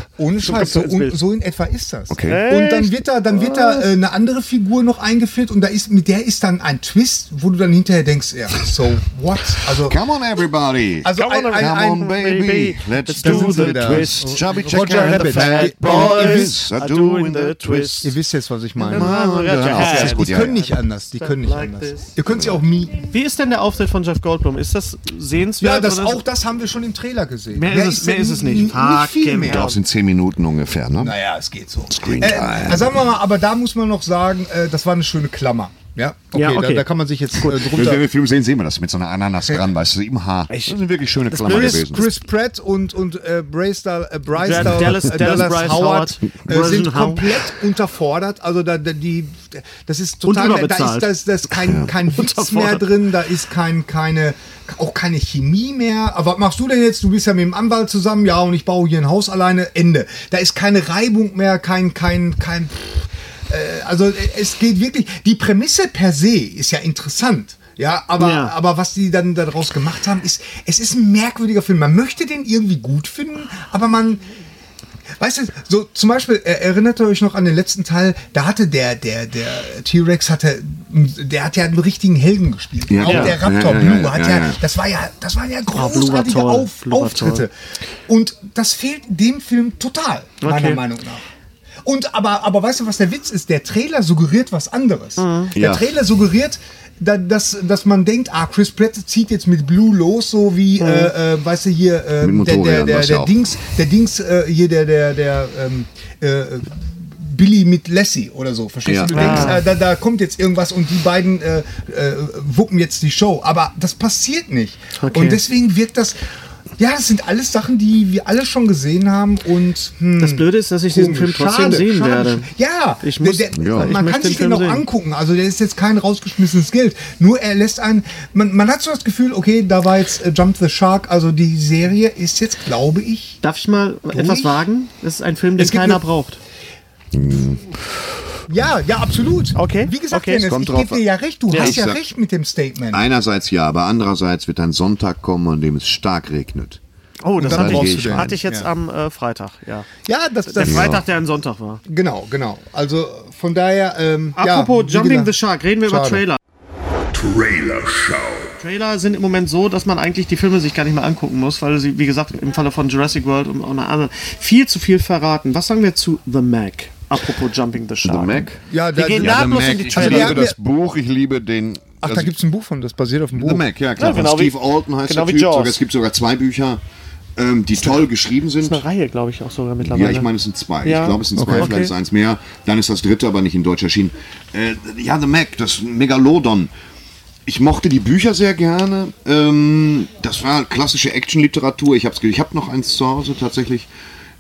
Ohne Scheiß, so, un- so in etwa ist das. Okay. Und dann wird da, dann wird Ah. da äh, eine andere Figur noch eingeführt und da ist, mit der ist dann ein Twist, wo du dann hinterher denkst, ja, so what? Also, Come on, everybody. also Come ein, on, ein, Come on, ein, baby. baby. Let's Da do sind sie the wieder. twist. Chubby Roger Checker and the Rabbit. Ihr- Fat ihr Boys wisst- are doing the twist. Ihr wisst jetzt, was ich meine. Ah, genau, das ist gut, Die ja, können ja. nicht anders, die können nicht Like anders. this. Ihr könnt sie auch mieten. Wie ist denn der Auftritt von Jeff Goldblum? Ist das sehenswert? Ja, das, oder- auch das haben wir schon im Trailer gesehen. Mehr ist es- mehr denn- ist es nicht. Nicht viel Fucking mehr. hell. Das sind 10 Minuten ungefähr, ne? Naja, es geht so. Screen Äh, Time. äh, sagen wir mal, aber da muss man noch sagen, äh, das war eine schöne Klammer. Ja, okay, Ja, Da, okay. da kann man sich jetzt äh, Wenn drunter. wir den Film sehen, sehen wir das mit so einer Ananas dran, weißt du, im Haar. Das sind wirklich schöne Klammern Chris, gewesen. Chris Pratt und, und äh, Braystar, äh, Bryce Dal- Dallas- äh, Dallas Bryce Howard. äh, sind Bryson Howard. komplett unterfordert. Also da, da, die, das ist total, da ist, überbezahlt. da ist, da ist kein, kein Witz mehr Unterfordert. drin, da ist kein, keine, auch keine Chemie mehr. Aber was machst du denn jetzt? Du bist ja mit dem Anwalt zusammen, ja, und ich baue hier ein Haus alleine, Ende. Da ist keine Reibung mehr, kein, kein, kein, äh, also äh, es geht wirklich, die Prämisse per se ist ja interessant. Ja, aber, Ja. aber was die dann daraus gemacht haben, ist, es ist ein merkwürdiger Film. Man möchte den irgendwie gut finden, aber man, Weißt du, so zum Beispiel, er- erinnert ihr euch noch an den letzten Teil, da hatte der, der, der T-Rex hatte, der hat ja einen richtigen Helden gespielt. Ja, auch ja. der Raptor Ja, ja, Blue ja, hat ja, ja, ja. das war ja, das waren ja großartige Ah, toll, Auf, Blue war Auftritte. Und das fehlt dem Film total, meiner Okay. Meinung nach. Und aber, aber weißt du, was der Witz ist? Der Trailer suggeriert was anderes. Der Ja. Trailer suggeriert, da, dass, dass man denkt, ah, Chris Pratt zieht jetzt mit Blue los, so wie, äh, äh, weißt du, hier, äh, Mit der, der, Motorrädern, der, weißt du der auch. Dings, der Dings äh, hier, der, der, der, ähm, äh, Billy mit Lassie oder so, verstehst Ja. du? Du denkst, äh, da, da kommt jetzt irgendwas und die beiden äh, äh, wuppen jetzt die Show. Aber das passiert nicht. Und deswegen wirkt das. Ja, das sind alles Sachen, die wir alle schon gesehen haben und hm, Das Blöde ist, dass ich diesen komisch. Film trotzdem Schade, sehen schade, werde. schade. Ja, Ich muss- der, der, ja, ich man kann möchte sich den den noch Film sehen. angucken. Also der ist jetzt kein rausgeschmissenes Geld. Nur er lässt einen. Man, man hat so das Gefühl, okay, da war jetzt äh, Jump the Shark. Also die Serie ist jetzt, glaube ich, Darf ich mal etwas wagen? Das ist ein Film, den Es gibt keiner eine- braucht. ja, ja, absolut. Okay, Wie gesagt, okay. Dennis, ich Kommt drauf gebe dir ja recht. Du hast ich ja sag- recht mit dem Statement. Einerseits ja, aber andererseits wird ein Sonntag kommen, an dem es stark regnet. Oh, das dann hatte brauchst ich, du den. hatte ich jetzt Ja. am äh, Freitag, ja. Ja, das, Der das Freitag, der ein Sonntag war. genau, genau. Also von daher. Ähm, Apropos ja, wie Jumping genau? gesagt- the Shark, reden wir Schade. über Trailer. Trailer Show. Trailer sind im Moment so, dass man eigentlich die Filme sich gar nicht mehr angucken muss, weil sie, wie gesagt, im Falle von Jurassic World und einer anderen viel zu viel verraten. Was sagen wir zu The Mac? Apropos Jumping the Shark. The Mac? Ja, Wir da, gehen ja, da- Nahtlos in die Ich Trailer. liebe Ja, das wir- Buch, ich liebe den. ach, da gibt es ein Buch von, das basiert auf dem Buch. The Mac, ja klar. Ja, genau Von Steve wie- Alton heißt genau der wie Typ. Jaws. Sogar, es gibt sogar zwei Bücher, ähm, die toll geschrieben sind. Eine Reihe, glaube ich, auch sogar Ja, mittlerweile. ich meine, es sind zwei. Ja. Ich glaube, es sind zwei, Okay. vielleicht ist Okay. eins mehr. Dann ist das dritte aber nicht in Deutsch erschienen. Äh, ja, The Mac, das Megalodon. Ich mochte die Bücher sehr gerne. Ähm, das war klassische Action-Literatur. Ich habe ich hab noch eins zu Hause tatsächlich.